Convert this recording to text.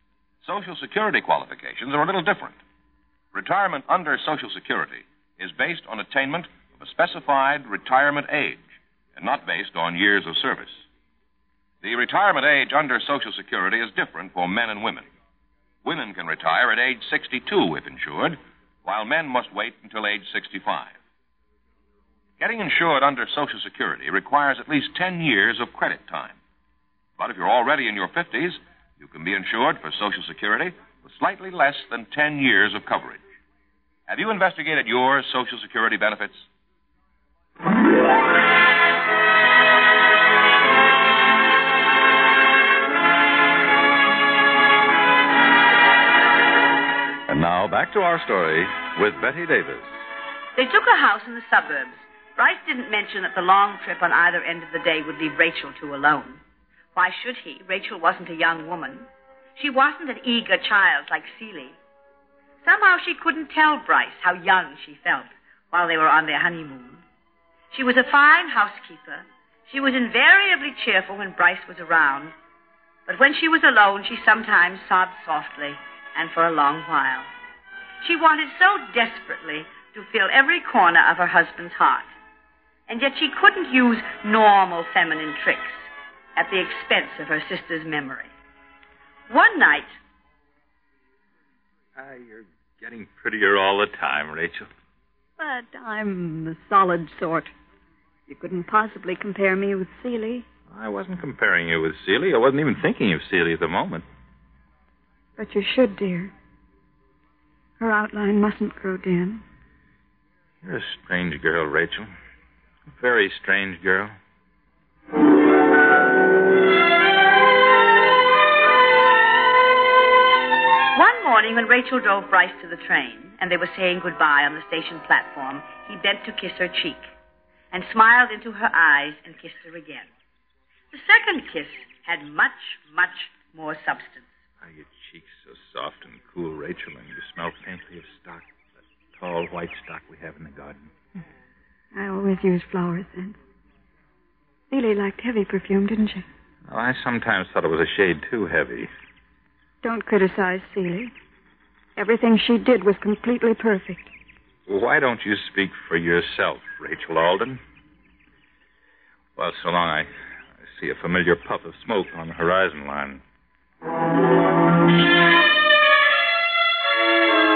Social Security qualifications are a little different. Retirement under Social Security is based on attainment of a specified retirement age and not based on years of service. The retirement age under Social Security is different for men and women. Women can retire at age 62 if insured, while men must wait until age 65. Getting insured under Social Security requires at least 10 years of credit time. But if you're already in your 50s, you can be insured for Social Security with slightly less than 10 years of coverage. Have you investigated your Social Security benefits? Now back to our story with Bette Davis. They took a house in the suburbs. Bryce didn't mention that the long trip on either end of the day would leave Rachel two alone. Why should he? Rachel wasn't a young woman. She wasn't an eager child like Celie. Somehow she couldn't tell Bryce how young she felt while they were on their honeymoon. She was a fine housekeeper. She was invariably cheerful when Bryce was around. But when she was alone, she sometimes sobbed softly and for a long while. She wanted so desperately to fill every corner of her husband's heart. And yet she couldn't use normal feminine tricks at the expense of her sister's memory. One night, Ah, you're getting prettier all the time, Rachel. But I'm the solid sort. You couldn't possibly compare me with Celie. I wasn't comparing you with Celie. I wasn't even thinking of Celie at the moment. But you should, dear. Her outline mustn't grow dim. You're a strange girl, Rachel. A very strange girl. one morning when Rachel drove Bryce to the train and they were saying goodbye on the station platform, he bent to kiss her cheek and smiled into her eyes and kissed her again. The second kiss had much, much more substance. Ah, your cheeks so soft and cool, Rachel, and you smell faintly of stock. That tall white stock we have in the garden. I always use flower scents. Celie liked heavy perfume, didn't she? Well, I sometimes thought it was a shade too heavy. Don't criticize Celie. Everything she did was completely perfect. Why don't you speak for yourself, Rachel Alden? Well, so long I, I see a familiar puff of smoke on the horizon line. Once,